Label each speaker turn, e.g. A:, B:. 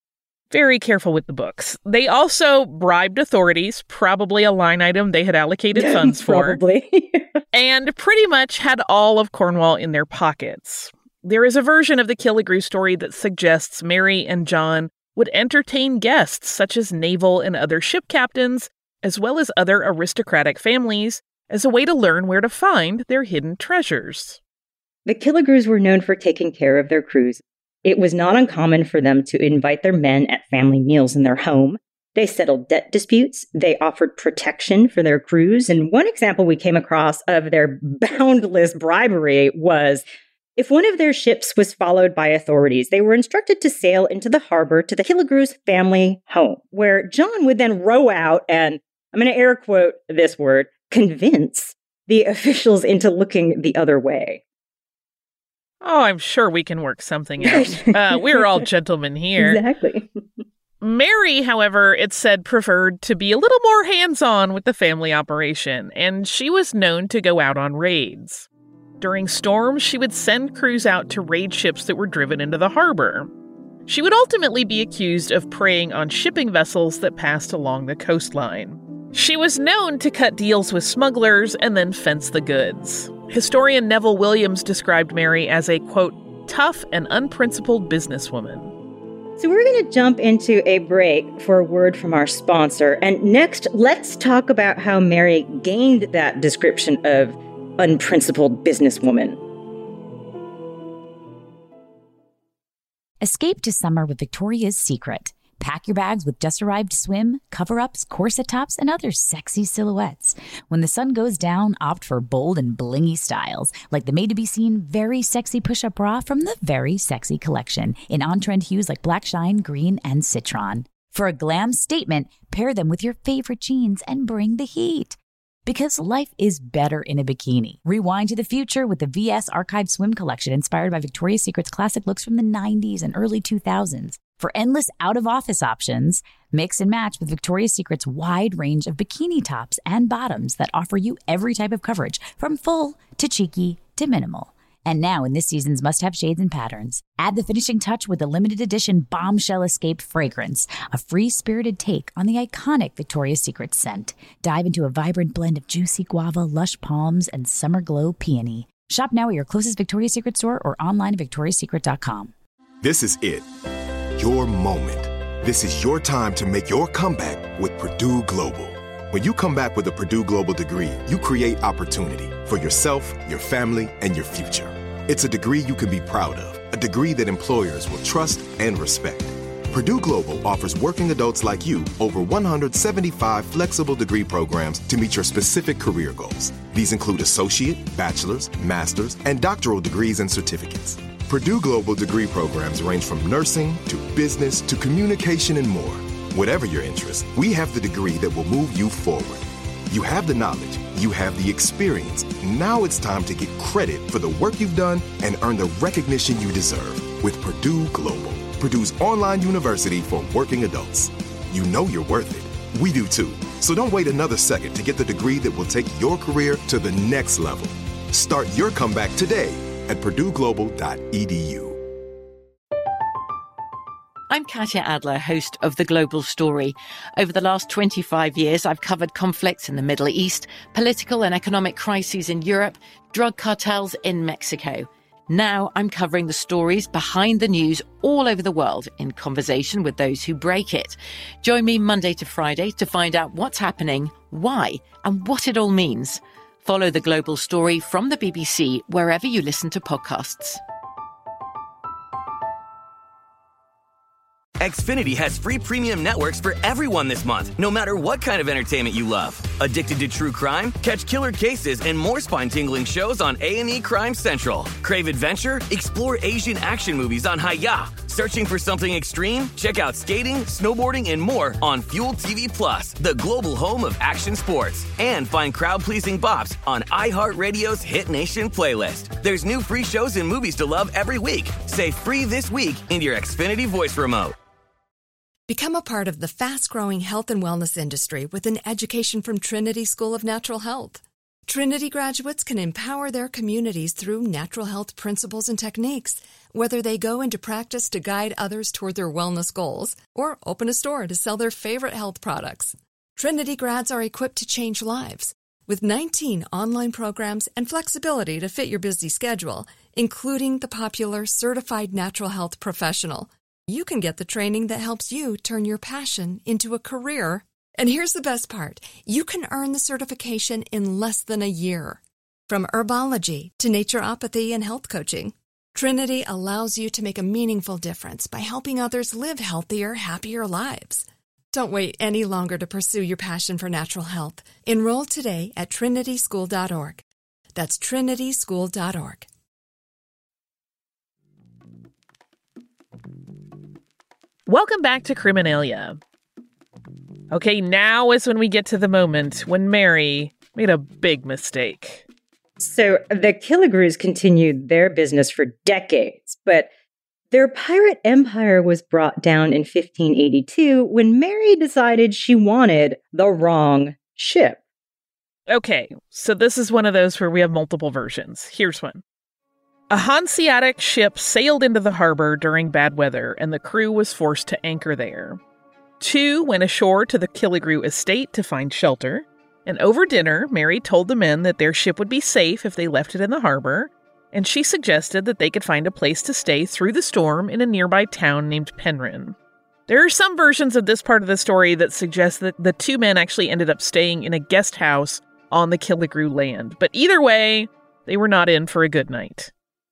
A: Very careful with the books. They also bribed authorities, probably a line item they had allocated funds
B: for.
A: Probably. and pretty much had all of Cornwall in their pockets. There is a version of the Killigrew story that suggests Mary and John would entertain guests such as naval and other ship captains, as well as other aristocratic families, as a way to learn where to find their hidden treasures.
B: The Killigrews were known for taking care of their crews. It was not uncommon for them to invite their men at family meals in their home. They settled debt disputes. They offered protection for their crews. And one example we came across of their boundless bribery was if one of their ships was followed by authorities, they were instructed to sail into the harbor to the Killigrew's family home, where John would then row out and, I'm going to air quote this word, convince the officials into looking the other way.
A: Oh, I'm sure we can work something out. Uh, we're all gentlemen here.
B: Exactly.
A: Mary, however, it said preferred to be a little more hands on with the family operation, and she was known to go out on raids. During storms, she would send crews out to raid ships that were driven into the harbor. She would ultimately be accused of preying on shipping vessels that passed along the coastline. She was known to cut deals with smugglers and then fence the goods. Historian Neville Williams described Mary as a, quote, tough and unprincipled businesswoman.
B: So, we're going to jump into a break for a word from our sponsor. And next, let's talk about how Mary gained that description of unprincipled businesswoman.
C: Escape to summer with Victoria's Secret. Pack your bags with just arrived swim, cover ups, corset tops, and other sexy silhouettes. When the sun goes down, opt for bold and blingy styles, like the made to be seen very sexy push up bra from the Very Sexy collection in on trend hues like black shine, green, and citron. For a glam statement, pair them with your favorite jeans and bring the heat. Because life is better in a bikini. Rewind to the future with the VS Archive Swim Collection inspired by Victoria's Secret's classic looks from the 90s and early 2000s. For endless out of office options, mix and match with Victoria's Secret's wide range of bikini tops and bottoms that offer you every type of coverage, from full to cheeky to minimal. And now, in this season's must have shades and patterns, add the finishing touch with the limited edition Bombshell Escape fragrance, a free spirited take on the iconic Victoria's Secret scent. Dive into a vibrant blend of juicy guava, lush palms, and summer glow peony. Shop now at your closest Victoria's Secret store or online at victoriassecret.com.
D: This is it. Your moment. This is your time to make your comeback with Purdue Global. When you come back with a Purdue Global degree, you create opportunity for yourself, your family, and your future. It's a degree you can be proud of, a degree that employers will trust and respect. Purdue Global offers working adults like you over 175 flexible degree programs to meet your specific career goals. These include associate, bachelor's, master's, and doctoral degrees and certificates. Purdue Global degree programs range from nursing to business to communication and more. Whatever your interest, we have the degree that will move you forward. You have the knowledge, you have the experience. Now it's time to get credit for the work you've done and earn the recognition you deserve with Purdue Global, Purdue's online university for working adults. You know you're worth it. We do too. So don't wait another second to get the degree that will take your career to the next level. Start your comeback today at purdueglobal.edu.
E: I'm Katya Adler, host of The Global Story. Over the last 25 years, I've covered conflicts in the Middle East, political and economic crises in Europe, drug cartels in Mexico. Now I'm covering the stories behind the news all over the world in conversation with those who break it. Join me Monday to Friday to find out what's happening, why, and what it all means. Follow the global story from the BBC wherever you listen to podcasts.
F: Xfinity has free premium networks for everyone this month, no matter what kind of entertainment you love. Addicted to true crime? Catch killer cases and more spine-tingling shows on A&E Crime Central. Crave adventure? Explore Asian action movies on Hi-YAH. Searching for something extreme? Check out skating, snowboarding, and more on Fuel TV Plus, the global home of action sports. And find crowd-pleasing bops on iHeartRadio's Hit Nation playlist. There's new free shows and movies to love every week. Say free this week in your Xfinity voice remote.
G: Become a part of the fast growing health and wellness industry with an education from Trinity School of Natural Health. Trinity graduates can empower their communities through natural health principles and techniques, whether they go into practice to guide others toward their wellness goals or open a store to sell their favorite health products. Trinity grads are equipped to change lives with 19 online programs and flexibility to fit your busy schedule, including the popular Certified Natural Health Professional you can get the training that helps you turn your passion into a career. And here's the best part you can earn the certification in less than a year. From herbology to naturopathy and health coaching, Trinity allows you to make a meaningful difference by helping others live healthier, happier lives. Don't wait any longer to pursue your passion for natural health. Enroll today at trinityschool.org. That's trinityschool.org.
A: Welcome back to Criminalia. Okay, now is when we get to the moment when Mary made a big mistake.
B: So the Killigrews continued their business for decades, but Their pirate empire was brought down in 1582 when Mary decided she wanted the wrong ship.
A: Okay, so this is one of those where we have multiple versions. Here's one. A Hanseatic ship sailed into the harbor during bad weather, and the crew was forced to anchor there. Two went ashore to the Killigrew estate to find shelter, and over dinner, Mary told the men that their ship would be safe if they left it in the harbor, and she suggested that they could find a place to stay through the storm in a nearby town named Penryn. There are some versions of this part of the story that suggest that the two men actually ended up staying in a guest house on the Killigrew land, but either way, they were not in for a good night.